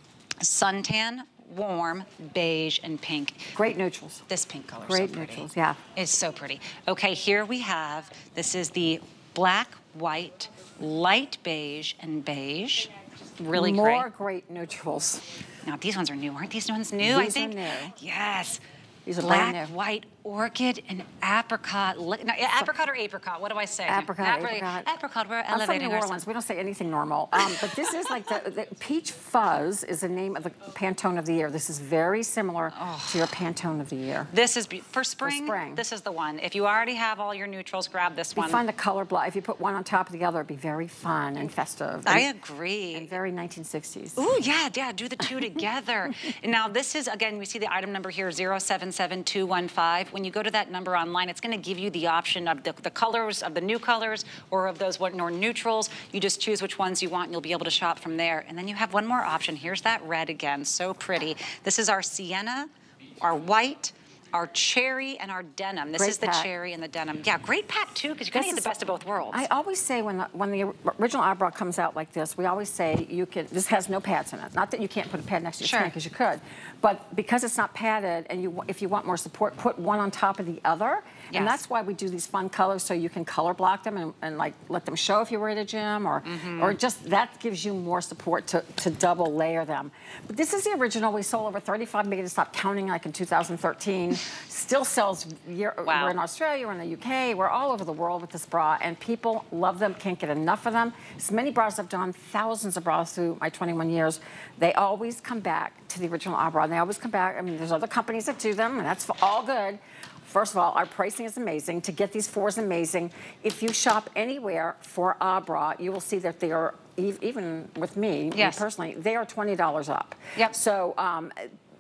Suntan warm, beige, and pink. Great neutrals. This pink color Great so neutrals, yeah. It's so pretty. Okay, here we have, this is the black, white, light beige, and beige. Really More great. More great neutrals. Now, these ones are new. Aren't these ones new, these I think? Are new. Yes. These are Black, white, orchid, and apricot. No, apricot or apricot? What do I say? Apricot, apricot. Apricot, we're I'm elevating from New Orleans. We don't say anything normal. Um, but this is like the, the, Peach Fuzz is the name of the Pantone of the year. This is very similar oh. to your Pantone of the year. This is, for spring, for spring, this is the one. If you already have all your neutrals, grab this one. You find the color block. If you put one on top of the other, it'd be very fun and festive. And, I agree. And very 1960s. Ooh, yeah, yeah, do the two together. now, this is, again, we see the item number here, 077215. When you go to that number online, it's gonna give you the option of the, the colors, of the new colors, or of those what more neutrals. You just choose which ones you want and you'll be able to shop from there. And then you have one more option. Here's that red again, so pretty. This is our sienna, our white, our cherry and our denim. This great is the pack. cherry and the denim. Yeah, great pack too, because you're gonna get the best of both worlds. I always say when the, when the original eye bra comes out like this, we always say you can, this has no pads in it. Not that you can't put a pad next to your Sure. skin, because you could. But because it's not padded and you, if you want more support, put one on top of the other. Yes. And that's why we do these fun colors so you can color block them and, and like let them show if you were at a gym or, Mm-hmm. or just that gives you more support to, to double layer them. But this is the original. We sold over 35 million. Stop counting like in 2013. Still sells year, Wow. we're in Australia, we're in the UK, we're all over the world with this bra, and people love them, can't get enough of them. As many bras I've done, thousands of bras through my 21 years, they always come back to the original bra, and they always come back. I mean, there's other companies that do them, and that's all good. First of all, our pricing is amazing. To get these four is amazing. If you shop anywhere for a bra, you will see that they are, even with me, me personally, they are $20 up. Yep. So um,